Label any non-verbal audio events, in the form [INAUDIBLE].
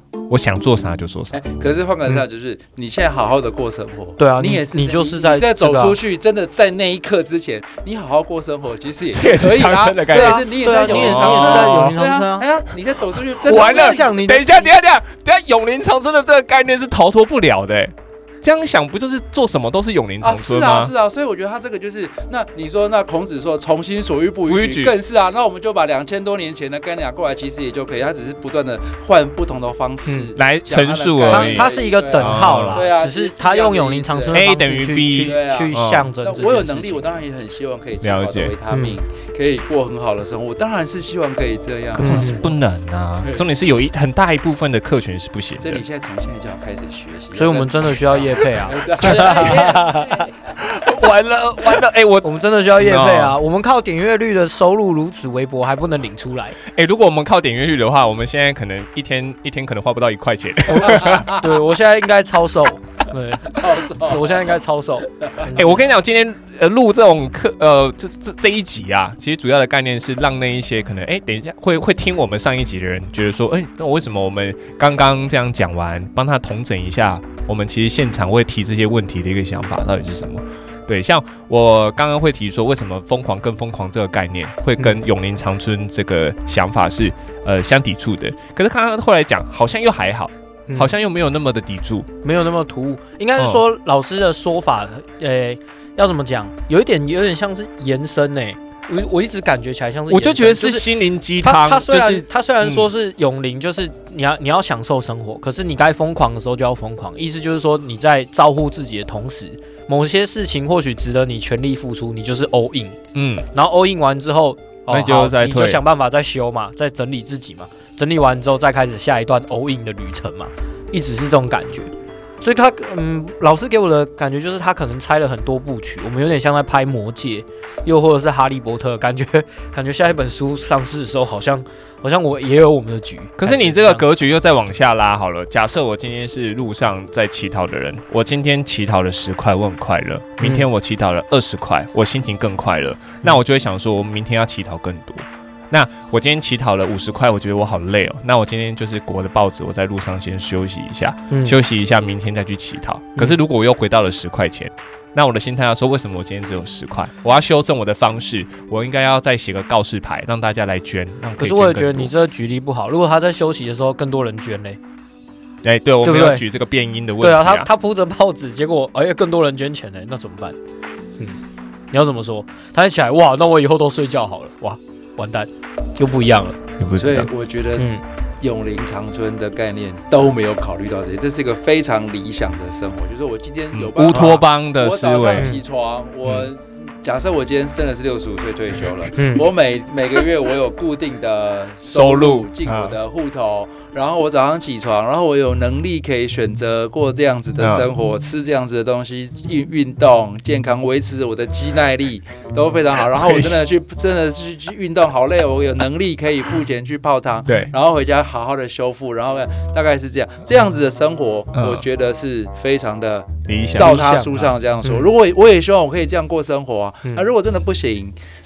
我想做啥就做啥哎。，可是换个人讲，就是你现在好好的过生活，嗯对啊，你也你就是在在走这个啊出去，真的在那一刻之前，你好好过生活，其实也这也是可以长啊，生的概对念啊，是你也对啊在你也永长生对在啊永宁长生啊对啊，你在走出去，真的完了我在想你的等一下，等一心下，等一下，等一下，永龄长生的这个概念是逃脱不了的、欸。这样想不就是做什么都是永龄啊，长是生吗？啊，是啊，所以我觉得他这个就是，那你说，那孔子说“从心所欲不不逾逾矩”，矩更是啊。那我们就把两千多年前的概念拿过来，其实也就可以。他只是不断的换不同的方式嗯来讲陈的述概它而念已。它是一个等号啦，对啊只是它用永龄长春的 A 方等于式去 B 去对啊去嗯象征那这件事情。我有能力，我当然也很希望可以吃好了的解维他命，可以过很好的生活，我当然是希望可以这样可。重点是不能啊，对重点是有一很大一部分的客群是不行所的以你。现在从现在就要开始学习，所以我们真的需要业配啊， [LAUGHS] 完了完了，哎、我 [LAUGHS] 我们真的需要业配啊，我们靠点阅率的收入如此微薄，还不能领出 [LAUGHS] 来。哎、如果我们靠点阅率的话，我们现在可能一天一天可能花不到一块钱。嗯 [LAUGHS] 对我现在应该超瘦，对，操手。我现在应该 [LAUGHS] 超瘦。哎、我跟你讲，今天呃录这种课呃这这这一集啊，其实主要的概念是让那一些可能哎、等一下会会听我们上一集的人觉得说，哎、那为什么我们刚刚这样讲完，帮他统整一下，我们其实现场会提这些问题的一个想法到底是什么？对，像我刚刚会提说，为什么疯狂跟疯狂这个概念会跟永龄长春这个想法是呃相抵触的，可是刚刚后来讲好像又还好，嗯好像又没有那么的抵触，没有那么突兀，应该是哦说老师的说法，呃、要怎么讲，有一点有点像是延伸呢、我我一直感觉起来像是延伸，我就觉得是嗯就心灵鸡他汤，他虽就然、是嗯他虽然说是永龄，就是你要你要享受生活，可是你该疯狂的时候就要疯狂，意思就是说你在照顾自己的同时，某些事情或许值得你全力付出，你就是 all in，嗯。然后 all in 完之后，哦那就好再你退就想办法再修嘛，再整理自己嘛，整理完之后再开始下一段 all in 的旅程嘛，一直是这种感觉。所以他嗯，老师给我的感觉就是他可能拆了很多部曲，我们有点像在拍《魔戒》，又或者是《哈利波特》，感觉 [LAUGHS] 感觉下一本书上市的时候，好像好像我也有我们的局。可是你这个感觉格局又再往下拉好了。假设我今天是路上在乞讨的人，我今天乞讨了十块，我很快乐；嗯明天我乞讨了二十块，我心情更快乐。那我就会想说，我明天要乞讨更多。那我今天乞讨了五十块，我觉得我好累哦。那我今天就是裹着报纸，我在路上先休息一下，这样子，嗯休息一下，明天再去乞讨。可是如果我又回到了十块钱，那我的心态要说，为什么我今天只有十块？我要修正我的方式，我应该要再写个告示牌，让大家来捐，让可以是我也捐更觉得多你这个举例不好，如果他在休息的时候更多人捐嘞，哎、对，我对没不有对举这个变音的问对题、啊，他他铺着报纸，结果哎呀，更多人捐钱呢，那怎么办？嗯，你要怎么说？他一起来哇，那我以后都睡觉好了，哇，完蛋，又不一样了。你不所知以道，我觉得嗯，永龄长春的概念都没有考虑到这些，这是一个非常理想的生活。就是我今天有嗯办乌法托邦的我思早维嗯上，起床，我假设我今天真的是六十五岁退休了，嗯我每每个月我有固定的收入啊进我的户头，然后我早上起床，然后我有能力可以选择过这样子的生啊活，吃这样子的东西，运运动，健康，维持我的肌耐力嗯都非 [LAUGHS] 常好。然后我真的去真的是去运动，好累哦，我有能力可以付钱去泡汤。对，然后回家好好的修复，然后大概是这样，这样子的生活，嗯我觉得是非常的理想。啊照他书上这样说。嗯如果我也希望我可以这样过生活啊，嗯那如果真的不行，